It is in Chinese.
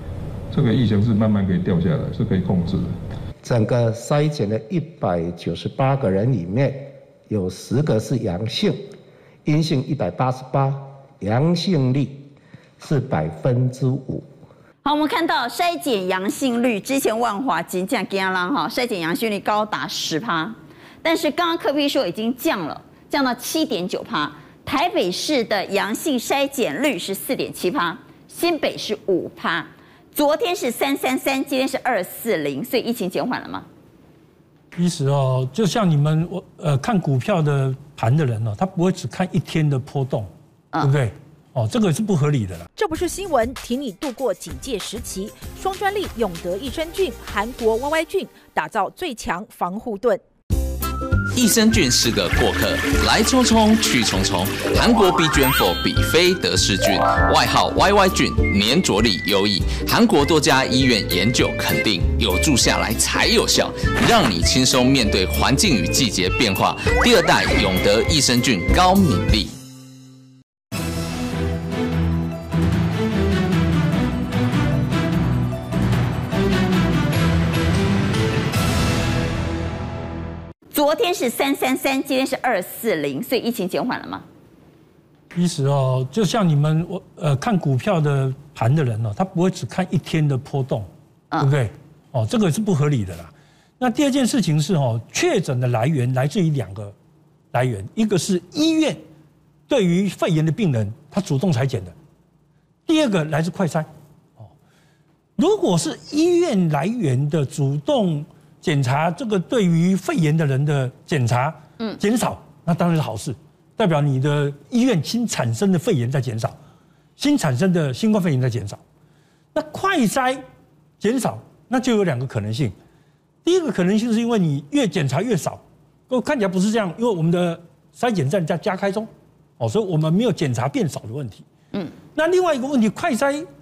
这个疫情是慢慢可以掉下来，是可以控制的。整个筛检的一百九十八个人里面，有十个是阳性，阴性一百八十八，阳性率是百分之五。好，我们看到筛检阳性率，之前万华金价给啦哈，筛检阳性率高达十趴，但是刚刚柯 P 说已经降了，降到七点九趴。台北市的阳性筛检率是四点七趴，新北是五趴。昨天是三三三，今天是二四零，所以疫情减缓了吗？其实哦，就像你们我呃看股票的盘的人哦，他不会只看一天的波动，对不对？哦，这个是不合理的了。这不是新闻，挺你度过警戒时期。双专利永德益生菌，韩国 YY 菌打造最强防护盾。益生菌是个过客，来匆匆去匆匆。韩国 BGM4 比菲德氏菌，外号 YY 菌，粘着力优异。韩国多家医院研究肯定，有助下来才有效，让你轻松面对环境与季节变化。第二代永德益生菌高敏力。昨天是三三三，今天是二四零，所以疫情减缓了吗？其实哦，就像你们我呃看股票的盘的人哦，他不会只看一天的波动，对不对？哦，这个是不合理的啦。那第二件事情是哦，确诊的来源来自于两个来源，一个是医院对于肺炎的病人，他主动裁剪的。第二个来自快筛，哦，如果是医院来源的主动检查，这个对于肺炎的人的检查，嗯，减少，那当然是好事，代表你的医院新产生的肺炎在减少，新产生的新冠肺炎在减少。那快筛减少，那就有两个可能性。第一个可能性是因为你越检查越少，我看起来不是这样，因为我们的筛检站在加开中，哦，所以我们没有检查变少的问题。嗯。那另外一个问题，快筛